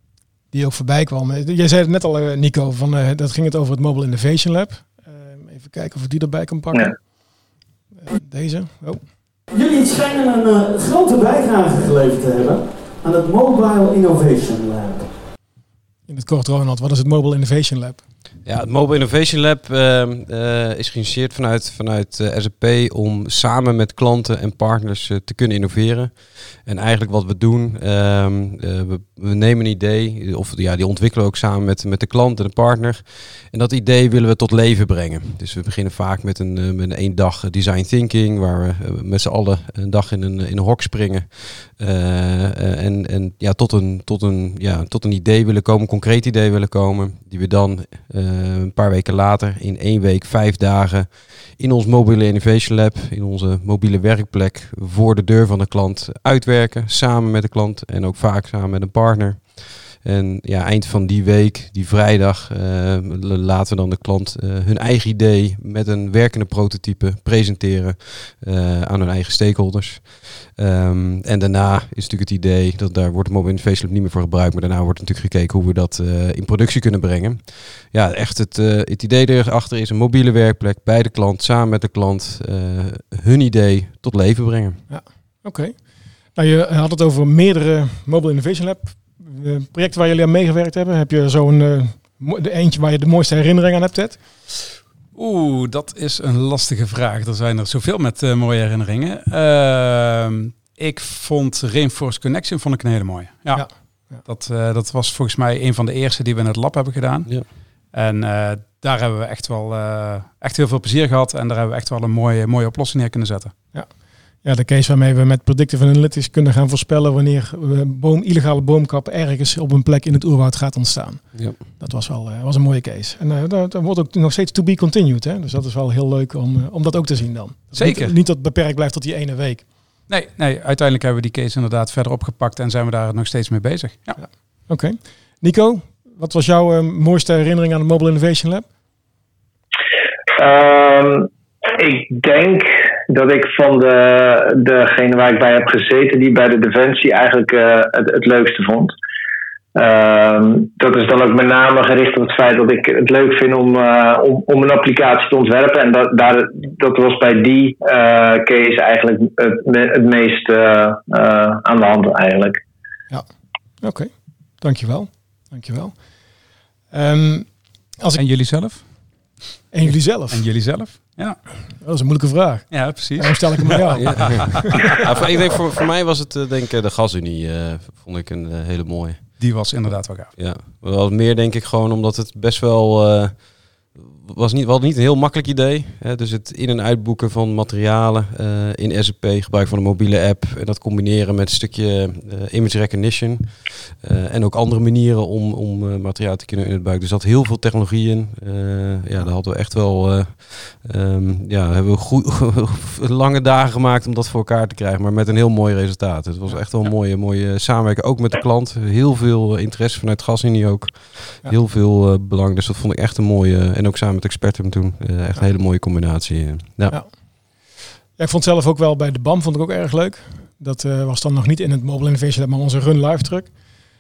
die ook voorbij kwam. Jij zei het net al, Nico, van, dat ging het over het Mobile Innovation Lab. Ehm, even kijken of ik die erbij kan pakken. deze. Oh. Jullie schijnen een grote bijdrage geleverd te hebben aan het Mobile Innovation Lab. In het kort, Ronald, wat is het Mobile Innovation Lab? Ja, het Mobile Innovation Lab uh, uh, is geïnitieerd vanuit, vanuit eh, SAP om samen met klanten en partners te kunnen innoveren. En eigenlijk wat we doen, ehm, we, we, nemen een idee, of ja, die ontwikkelen we ook samen met, met de klant en de partner. En dat idee willen we tot leven brengen. Dus we beginnen vaak met een, met een één dag design thinking, waar we met z'n allen een dag in een, in een hok springen. en en ja, tot, een, tot, een, ja, tot een idee willen komen, concreet idee willen komen, die we dan eh, een paar weken later, in één week, vijf dagen, in ons mobiele innovation lab, in onze mobiele werkplek, voor de deur van de klant uitwerken, samen met de klant en ook vaak samen met een partner. En ja, eind van die week, die vrijdag, uh, laten we dan de klant uh, hun eigen idee met een werkende prototype presenteren uh, aan hun eigen stakeholders. Um, en daarna is natuurlijk het idee, dat daar wordt Mobile Innovation Lab niet meer voor gebruikt, maar daarna wordt natuurlijk gekeken hoe we dat in productie kunnen brengen. Ja, echt het, het idee erachter is een mobiele werkplek bij de klant, samen met de klant, hun idee tot leven brengen. Ja, oké. Nou, je had het over meerdere Mobile Innovation Lab projecten waar jullie aan meegewerkt hebben? Heb je zo'n uh, de eentje waar je de mooiste herinnering aan hebt, Ted? Oeh, dat is een lastige vraag. Er zijn er zoveel met uh, mooie herinneringen. Uh, ik vond Rainforest Connection vond ik een hele mooie. Ja, ja. Dat, uh, dat was volgens mij een van de eerste die we in het lab hebben gedaan. Ja. En daar hebben we echt wel echt heel veel plezier gehad. En daar hebben we echt wel een mooie, mooie oplossing neer kunnen zetten. Ja. Ja, de case waarmee we met predictive analytics kunnen gaan voorspellen wanneer boom, illegale boomkap ergens op een plek in het oerwoud gaat ontstaan. Ja. Dat was wel uh, was een mooie case. En uh, dat, wordt ook nog steeds to be continued. Hè? Dus dat is wel heel leuk om, uh, om dat ook te zien dan. Zeker. Niet, niet dat het beperkt blijft tot die ene week. Nee, nee, uiteindelijk hebben we die case inderdaad verder opgepakt en zijn we daar nog steeds mee bezig. Ja. ja. Oké. Nico, wat was jouw mooiste herinnering aan het Mobile Innovation Lab? Um, ik denk dat ik van de, degene waar ik bij heb gezeten, die bij de Defensie eigenlijk uh, het, het leukste vond. Uh, dat is dan ook met name gericht op het feit dat ik het leuk vind om, uh, om, om, een applicatie te ontwerpen. En dat, daar, dat was bij die uh, case eigenlijk het, het meest aan de hand eigenlijk. Ja, oké. Okay. Dankjewel. Dankjewel. Um, als ik... En jullie zelf? En jullie zelf? En jullie zelf? Ja. Dat is een moeilijke vraag. Ja, precies. Waarom stel ik hem aan jou? ja. ja. ik denk voor, voor mij was het eh, denk ik de gasunie, uh, vond ik een uh, hele mooie. Die was inderdaad wel gaaf. Ja, wel meer denk ik gewoon omdat het best wel was niet, wel niet een heel makkelijk idee. Hè? Dus het in- en uitboeken van materialen uh, in SAP, gebruik van een mobiele app en dat combineren met een stukje uh, image recognition. Uh, en ook andere manieren om, om materiaal te kunnen in het buik. Dus dat heel veel technologieën. ja, daar hadden we echt wel. Um, ja, hebben we goed, lange dagen gemaakt om dat voor elkaar te krijgen, maar met een heel mooi resultaat. Het was echt wel een mooie, mooie samenwerking. Ook met de klant. Heel veel interesse vanuit Gasunie ook. Heel veel belang. Dus dat vond ik echt een mooie. En ook samen met experten toen. Uh, echt een hele mooie combinatie. Ja. ja. Ik vond zelf ook wel bij de BAM vond ik ook erg leuk. Dat uh, was dan nog niet in het Mobile Innovation maar onze Run Live truck.